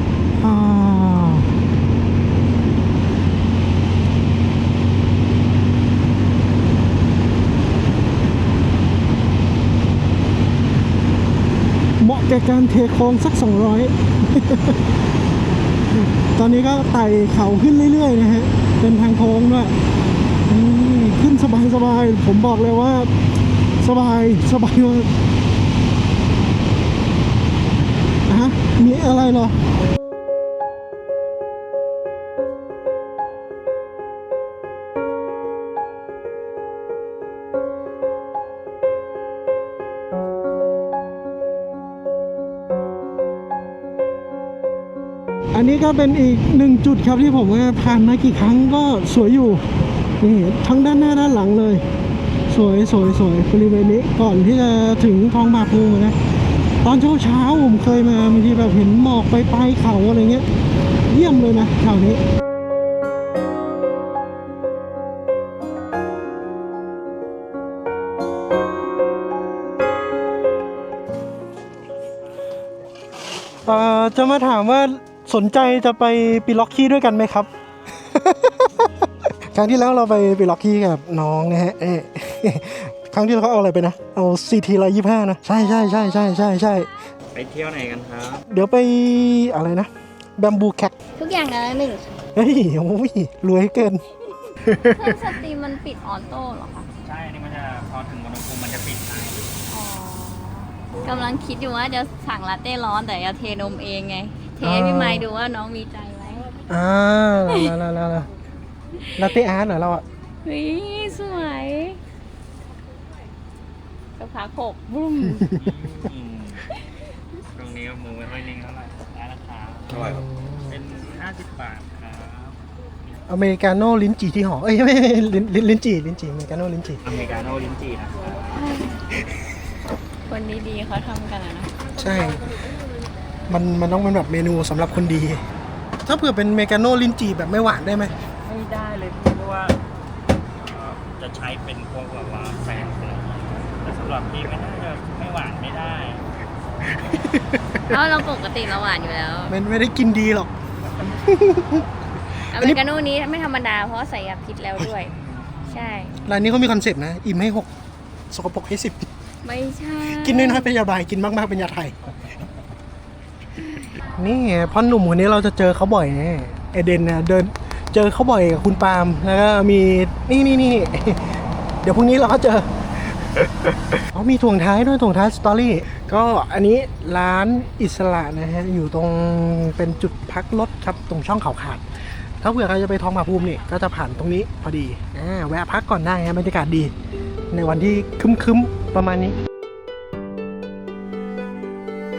อ่า เหมาะ แก่การเทโค้งสัก 200 ตอนนี้ก็ไต่เขาขึ้นเรื่อย ๆ นะฮะ เป็นทางโค้งด้วยขึ้นสบายสบายๆผมบอกเลยว่า สบายสบายมากฮะมีอะไรเหรอ เป็นอีกหนึ่งจุดครับที่ผมผ่านมากี่ครั้งก็สวยอยู่นี่ทั้งด้านหน้าด้านหลังเลย สวยสวยสวยบริเวณนี้ก่อนที่จะถึงทองบาภูนะตอนเช้าเช้าผมเคยมาบางทีแบบเห็นหมอกไปไปเขาอะไรเงี้ย เยี่ยมเลยนะแถวนี้เอ่อจะมาถามว่า สนใจจะไปปีล็อกคี้ด้วยกันไหมครับ ครั้งที่แล้วเราไปปีล็อกคี้กับน้องนะฮะเอ๊ะครั้งที่แล้วเขาเอาอะไรไปนะ เอาซีทีร้อยยี่ห้านะ ใช่ใช่ใช่ใช่ใช่ใช่ไปเที่ยวไหนกันครับ เดี๋ยวไปอะไรนะ แบมบูแคคทุกอย่างนะหนึ่งเฮ้ยโอ้ยรวยเกินเครื่องสตรีมมันปิดออโต้เหรอคะ ใช่ อันนี้มันจะพอถึงอุณหภูมิมันจะปิดให้อ๋อกำลังคิดอยู่ว่าจะสั่งลาเต้ร้อนแต่จะเทนมเองไง เทให้พี่ไม้ดูว่าน้องมีใจไหมอ่าแล้วแล้วแล้วแล้วลาเต้อาร์ตเหรอเราอะเฮ้ยสวยสักพักหกบุ้มอืมตรงนี้มือไม่ค่อยนิ่งเท่าไหร่ได้ราคาเป็น 50 บาทครับอเมริกาโน่ลิ้นจี่ที่หอเอ้ยไม่ไม่ลิ้นลิ้นลิ้นจี่ลิ้นจี่อเมริกาโน่ลิ้นจี่อเมริกาโน่ลิ้นจี่นะครับคนดีๆเขาทำกันอะนะใช่ มันมันต้องเป็นแบบเมนูสำหรับคนดี ถ้าเผื่อเป็นอเมริกาโน่ลิ้นจี่แบบไม่หวานได้ไหมไม่ได้เลยพี่เพราะว่าเอ่อจะใช้เป็นพวกแบบว่าแฟนอะไรอย่างเงี้ยแต่สำหรับพี่ไม่น่าจะไม่หวานไม่ได้เอ้าเราปกติเราหวานอยู่แล้วมันไม่ได้กินดีหรอก อเมริกาโน่นี้ไม่ธรรมดาเพราะว่าใส่ยาพิษแล้วด้วย ใช่ ร้านนี้เขามีคอนเซ็ปต์นะ อิ่มให้หกสกปรกให้สิบไม่ใช่กินน้อยๆเป็นยาบาย กินมากๆเป็นยาไทย นี่พ่อหนุ่มคนนี้เราจะเจอเขาบ่อยไงเอเดนนะเดินเจอเขาบ่อยกับคุณปาล์มแล้วก็มีนี่นี่นี่เดี๋ยวพรุ่งนี้เราก็เจอเขามีถ่วงท้ายด้วยถ่วงท้ายสตอรี่ก็อันนี้ร้านอิสระนะฮะอยู่ตรงเป็นจุดพักรถครับตรงช่องเขาขาด ถ้าเผื่อใครจะไปทองผาภูมินี่ก็จะผ่านตรงนี้พอดีอ่าแวะพักก่อนได้ฮะบรรยากาศดี ในวันที่คึ้มๆประมาณนี้